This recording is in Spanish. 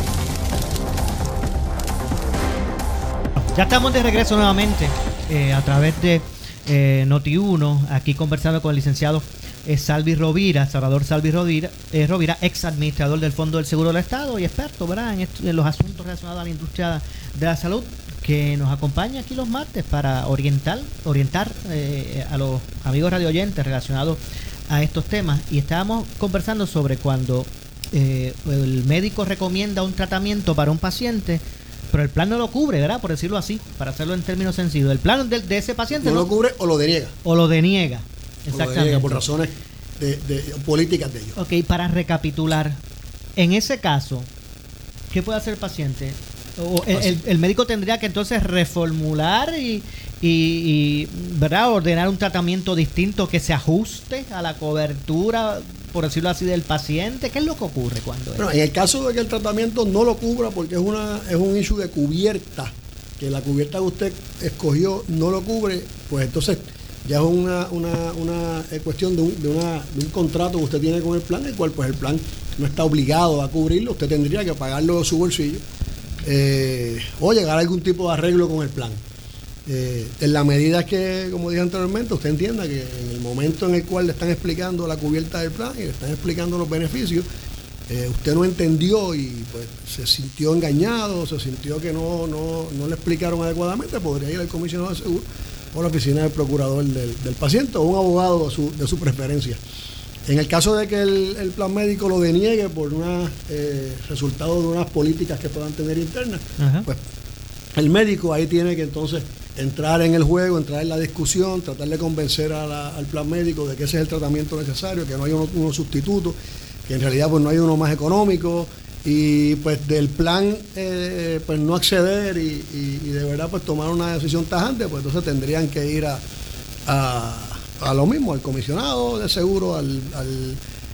Ya estamos de regreso nuevamente eh, a través de eh, Noti1, aquí conversando con el licenciado eh, Salvi Rovira, Salvador Salvi Rovira, eh, Rovira, ex administrador del Fondo del Seguro del Estado y experto ¿verdad? En, los asuntos relacionados a la industria de la salud, que nos acompaña aquí los martes para orientar, orientar eh, a los amigos radio oyentes relacionados a estos temas. Y estábamos conversando sobre cuando el médico recomienda un tratamiento para un paciente pero el plan no lo cubre, ¿verdad? Por decirlo así, para hacerlo en términos sencillos. El plan de, ese paciente no, lo cubre o lo deniega. O lo deniega. Exactamente. por razones de, políticas de ellos. Ok, para recapitular, en ese caso, ¿qué puede hacer el paciente? O el, médico tendría que entonces reformular y, y, ¿verdad? ordenar un tratamiento distinto que se ajuste a la cobertura por decirlo así, del paciente? ¿Qué es lo que ocurre cuando bueno, En el caso de que el tratamiento no lo cubra porque es, una, es un issue de cubierta, que la cubierta que usted escogió no lo cubre, pues entonces ya es una, una, una cuestión de un, de, una, de un contrato que usted tiene con el plan, el cual pues el plan no está obligado a cubrirlo, usted tendría que pagarlo de su bolsillo eh, o llegar a algún tipo de arreglo con el plan. Eh, en la medida que, como dije anteriormente, usted entienda que en el momento en el cual le están explicando la cubierta del plan y le están explicando los beneficios, eh, usted no entendió y pues se sintió engañado, se sintió que no, no, le explicaron adecuadamente, podría ir al comisionado de seguro o la oficina del procurador del, paciente o un abogado de su, de su, preferencia. En el caso de que el, plan médico lo deniegue por una, eh, resultado de unas políticas que puedan tener internas, pues el médico ahí tiene que entonces entrar en el juego, entrar en la discusión, tratar de convencer al plan médico de que ese es el tratamiento necesario, que no hay uno, sustituto, que en realidad pues no hay uno más económico y pues del plan eh, pues no acceder y, de verdad pues tomar una decisión tajante, pues entonces tendrían que ir a, a, lo mismo, al comisionado de seguro, al,